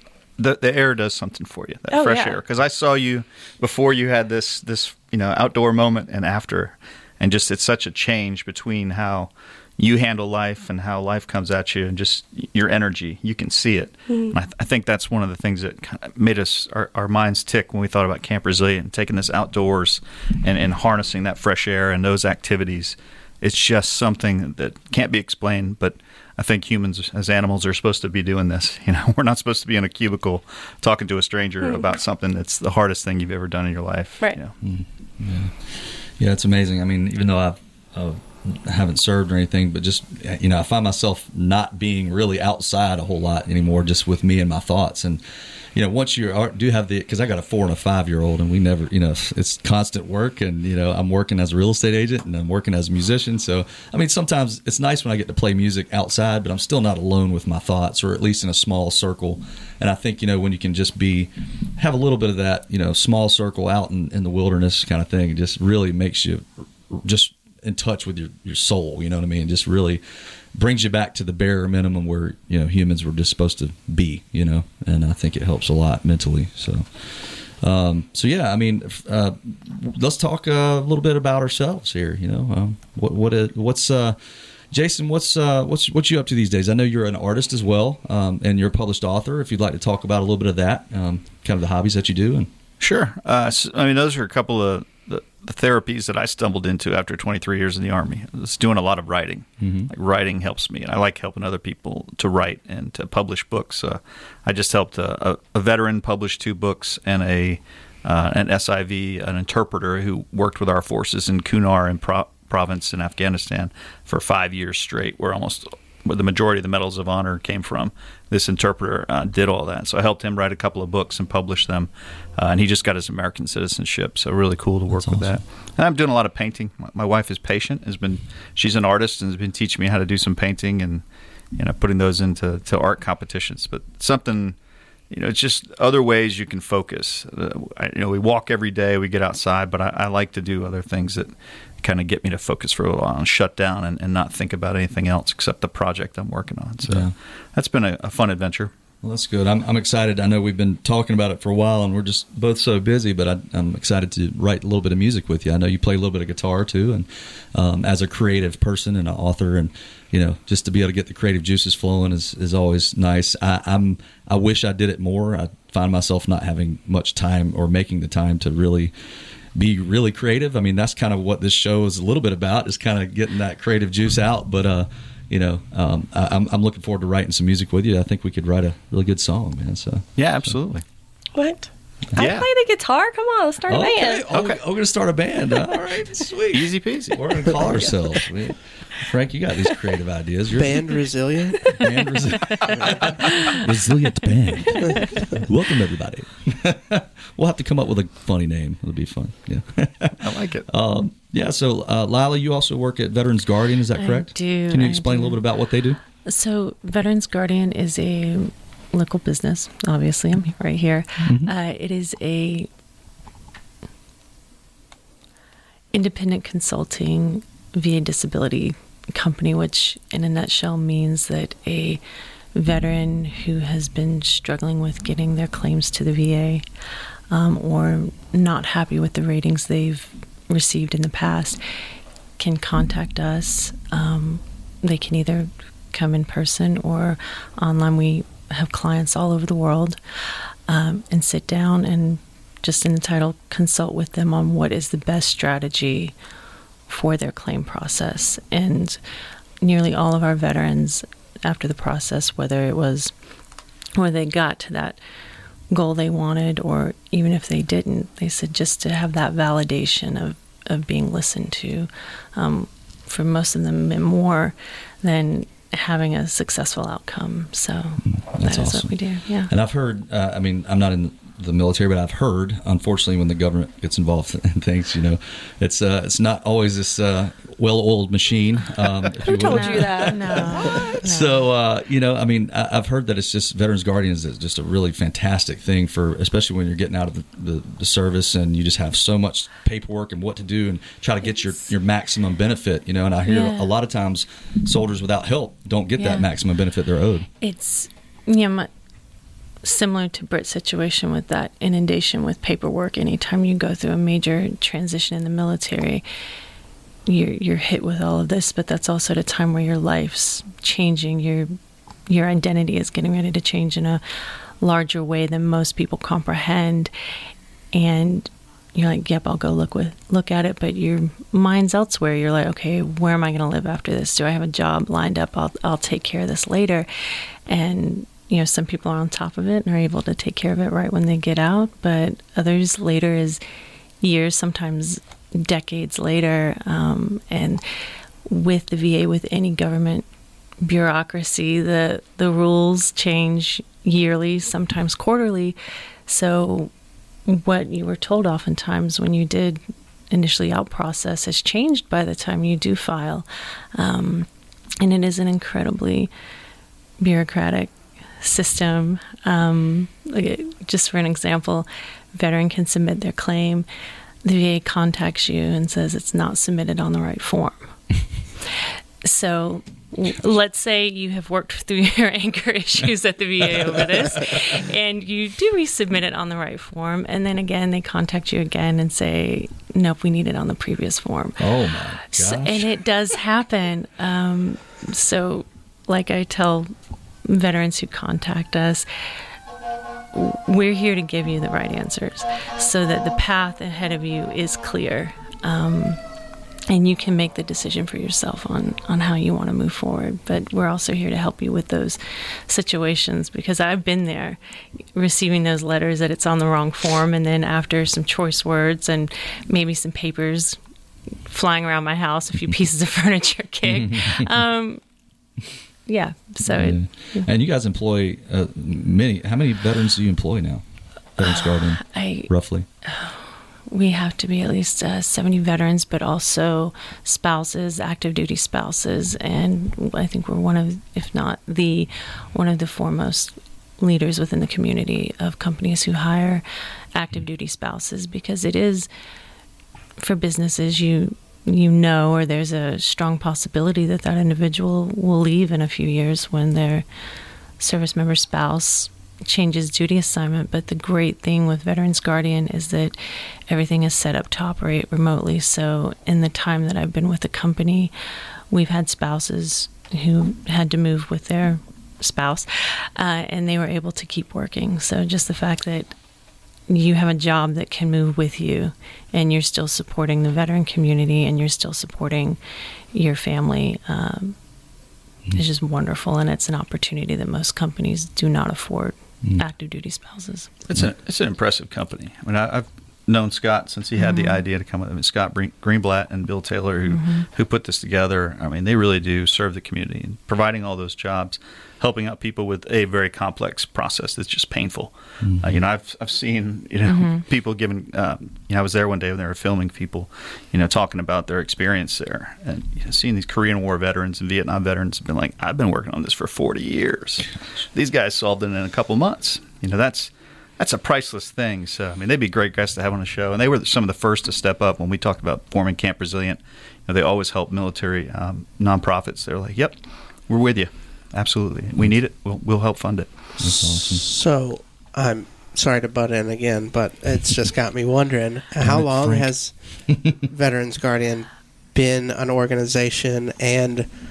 the the air does something for you. That Oh, fresh yeah. air. Because I saw you before you had this this you know outdoor moment and after, and just it's such a change between how you handle life and how life comes at you, and just your energy. You can see it. And I, th- I think that's one of the things that kind of made us our, our minds tick when we thought about Camp Resilient and taking this outdoors and, and harnessing that fresh air and those activities. It's just something that can't be explained, but I think humans as animals are supposed to be doing this. You know, we're not supposed to be in a cubicle talking to a stranger about something that's the hardest thing you've ever done in your life. Right. You know? Yeah, it's amazing. I mean, even though I've, uh, I haven't served or anything, but just you know, I find myself not being really outside a whole lot anymore, just with me and my thoughts. And you know, once you are, do have the because I got a four and a five year old, and we never, you know, it's constant work, and you know, I'm working as a real estate agent and I'm working as a musician. So I mean, sometimes it's nice when I get to play music outside, but I'm still not alone with my thoughts, or at least in a small circle. And I think you know when you can just be have a little bit of that, you know, small circle out in, in the wilderness kind of thing, it just really makes you just in touch with your, your soul, you know what I mean? Just really brings you back to the bare minimum where, you know, humans were just supposed to be, you know, and I think it helps a lot mentally. So, um, so yeah, I mean, uh, let's talk uh, a little bit about ourselves here, you know, um, what, what, is, what's, uh, Jason, what's uh, what's what you up to these days? I know you're an artist as well, um, and you're a published author. If you'd like to talk about a little bit of that, um, kind of the hobbies that you do, and Sure. Uh, so, I mean, those are a couple of the, the therapies that I stumbled into after 23 years in the Army. I was doing a lot of writing. Like writing helps me, and I like helping other people to write and to publish books. Uh, I just helped a, a, a veteran publish two books and a uh, an SIV, an interpreter who worked with our forces in Kunar and Pro- province in Afghanistan for five years straight, where almost where the majority of the medals of honor came from. This interpreter uh, did all that, so I helped him write a couple of books and publish them. Uh, and he just got his American citizenship, so really cool to work with that. And I'm doing a lot of painting. My, my wife is patient; has been she's an artist and has been teaching me how to do some painting and you know putting those into to art competitions. But something you know, it's just other ways you can focus. Uh, I, you know, we walk every day, we get outside, but I, I like to do other things that kind of get me to focus for a while and shut down and, and not think about anything else except the project I'm working on. So Yeah. that's been a, a fun adventure. Well, that's good. I'm, I'm excited. I know we've been talking about it for a while, and we're just both so busy. But I, I'm excited to write a little bit of music with you. I know you play a little bit of guitar too, and um, as a creative person and an author, and you know, just to be able to get the creative juices flowing is, is always nice. I, I'm I wish I did it more. I find myself not having much time or making the time to really be really creative. I mean, that's kind of what this show is a little bit about, is kind of getting that creative juice out. But uh, you know, um, I, am I'm looking forward to writing some music with you. I think we could write a really good song, man. So yeah, absolutely. What? I play the guitar. Come on, let's start a okay, band. oh, we're gonna start a band. All right, sweet. Easy peasy. We're gonna call ourselves. We- Frank, you got these creative ideas. You're Band resilient. band resi- resilient band. Welcome everybody. we'll have to come up with a funny name. It'll be fun. Yeah. I like it. Um, yeah. So, uh, Lyla, you also work at Veterans Guardian. Is that correct? I correct? do, Can you I explain a little bit about what they do? So, Veterans Guardian is a local business. Obviously, I'm right here. Uh, it is a independent consulting VA disability company, which, in a nutshell, means that a veteran who has been struggling with getting their claims to the VA um, or not happy with the ratings they've received in the past can contact us. Um, they can either come in person or online. We have clients all over the world um, and sit down and just in the title consult with them on what is the best strategy for their claim process. And nearly all of our veterans, after the process, whether it was where they got to that goal they wanted, or even if they didn't, they said just to have that validation of, of being listened to. Um, for most of them, meant more than having a successful outcome. So That's that is awesome. what we do. Yeah. And I've heard, uh, I mean, I'm not in the military, but I've heard, unfortunately, when the government gets involved in things, you know, it's uh, it's not always this uh, well-oiled machine. Um, Who you told you that? No. no. So uh, you know, I mean, I, I've heard that it's just Veterans Guardians is just a really fantastic thing for, especially when you're getting out of the, the, the service and you just have so much paperwork and what to do and try to get your your maximum benefit. You know, and I hear Yeah. a lot of times soldiers without help don't get Yeah. that maximum benefit they're owed. It's yeah, my, similar to Britt's situation with that inundation with paperwork. Anytime you go through a major transition in the military, you're you're hit with all of this. But that's also at a time where your life's changing. Your your identity is getting ready to change in a larger way than most people comprehend, and you're like, yep, I'll go look with look at it, but your mind's elsewhere. You're like, okay, where am I going to live after this? Do I have a job lined up? I'll I'll take care of this later, and you know, some people are on top of it and are able to take care of it right when they get out, but others later is years, sometimes decades later, um, and with the VA, with any government bureaucracy, the the rules change yearly, sometimes quarterly. So what you were told oftentimes when you did initially out process has changed by the time you do file. Um, and it is an incredibly bureaucratic system. Um, like it- just for an example, veteran can submit their claim. The VA contacts you and says it's not submitted on the right form. So let's say you have worked through your anchor issues at the VA over this, and you do resubmit it on the right form, and then again they contact you again and say, "Nope, we need it on the previous form." Oh my gosh! So, and it does happen. Um, so, like I tell veterans who contact us, we're here to give you the right answers so that the path ahead of you is clear. Um, and you can make the decision for yourself on, on how you want to move forward. But we're also here to help you with those situations because I've been there receiving those letters that it's on the wrong form. And then after some choice words and maybe some papers flying around my house, a few pieces of furniture kicked. um, yeah. So it, and you guys employ uh, many. How many veterans do you employ now? Veterans Guardian, I roughly. we have to be at least uh, 70 veterans, but also spouses, active duty spouses, and I think we're one of, if not the, one of the foremost leaders within the community of companies who hire active duty spouses because it is for businesses you you know or there's a strong possibility that that individual will leave in a few years when their service member spouse changes duty assignment. But the great thing with Veterans Guardian is that everything is set up to operate remotely. So in the time that I've been with the company, we've had spouses who had to move with their spouse, uh, and they were able to keep working. So just the fact that you have a job that can move with you and you're still supporting the veteran community and you're still supporting your family um, mm. is just wonderful and it's an opportunity that most companies do not afford mm. active duty spouses It's a it's an impressive company. I mean, I, I've known Scott since he had the mm-hmm. idea to come with. I mean, Scott Greenblatt and Bill Taylor, who mm-hmm. who put this together. I mean, they really do serve the community and providing all those jobs, helping out people with a very complex process that's just painful. Uh, you know, I've I've seen you know people giving. Um, you know, I was there one day when they were filming people, you know, talking about their experience there, and you know, seeing these Korean War veterans and Vietnam veterans have been like, I've been working on this for 40 years. These guys solved it in a couple months. You know, that's that's a priceless thing. So I mean, they'd be great guests to have on the show, and they were some of the first to step up when we talked about forming Camp Resilient. You know, they always help military um, nonprofits. They're like, "Yep, we're with you, absolutely. We need it. We'll, we'll help fund it." That's awesome. So I'm sorry to butt in again, but it's just got me wondering how long Frank. has Veterans Guardian been an organization? And